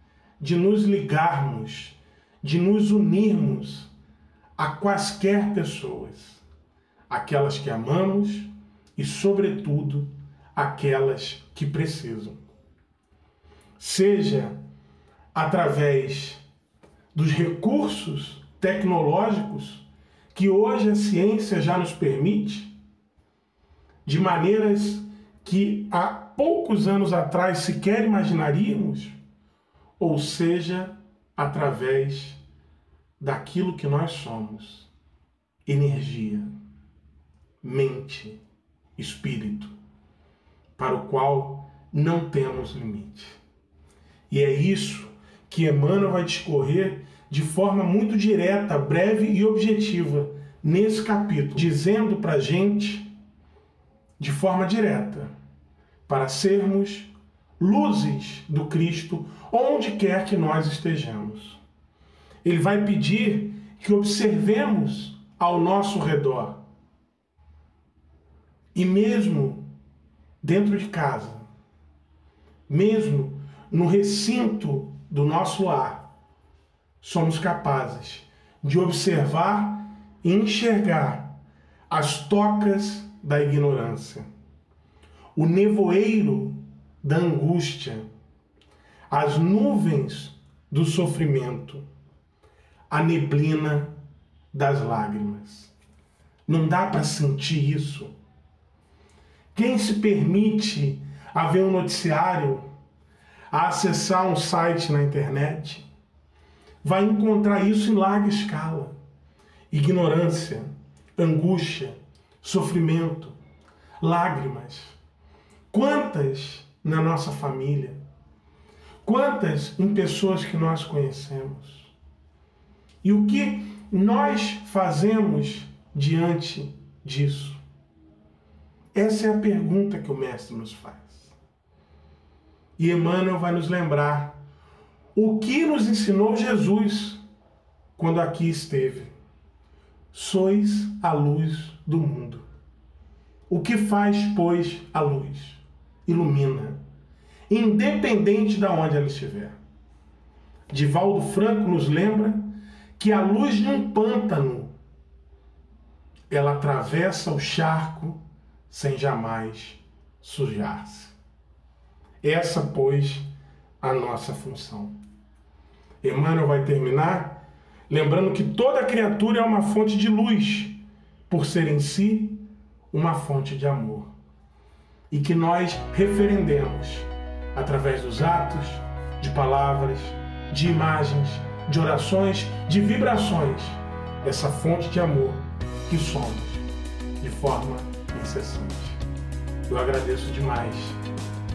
de nos ligarmos, de nos unirmos a quaisquer pessoas, aquelas que amamos e, sobretudo, aquelas que precisam seja através dos recursos tecnológicos que hoje a ciência já nos permite, de maneiras que há poucos anos atrás sequer imaginaríamos, ou seja, através daquilo que nós somos: energia, mente, espírito, para o qual não temos limite. E é isso que Emmanuel vai discorrer de forma muito direta, breve e objetiva nesse capítulo, dizendo para a gente de forma direta para sermos luzes do Cristo onde quer que nós estejamos. Ele vai pedir que observemos ao nosso redor e mesmo dentro de casa, mesmo no recinto do nosso lar, somos capazes de observar e enxergar as tocas da ignorância, o nevoeiro da angústia, as nuvens do sofrimento, a neblina das lágrimas. Não dá para sentir isso. Quem se permite a ver um noticiário a acessar um site na internet, vai encontrar isso em larga escala. Ignorância, angústia, sofrimento, lágrimas. Quantas na nossa família? Quantas em pessoas que nós conhecemos? E o que nós fazemos diante disso? Essa é a pergunta que o Mestre nos faz. E Emmanuel vai nos lembrar o que nos ensinou Jesus quando aqui esteve. Sois a luz do mundo. O que faz, pois, a luz? Ilumina, independente de onde ela estiver. Divaldo Franco nos lembra que a luz de um pântano ela atravessa o charco sem jamais sujar-se. Essa, pois, a nossa função. Emmanuel vai terminar lembrando que toda criatura é uma fonte de luz, por ser em si uma fonte de amor. E que nós referendemos através dos atos, de palavras, de imagens, de orações, de vibrações, essa fonte de amor que somos, de forma incessante. Eu agradeço demais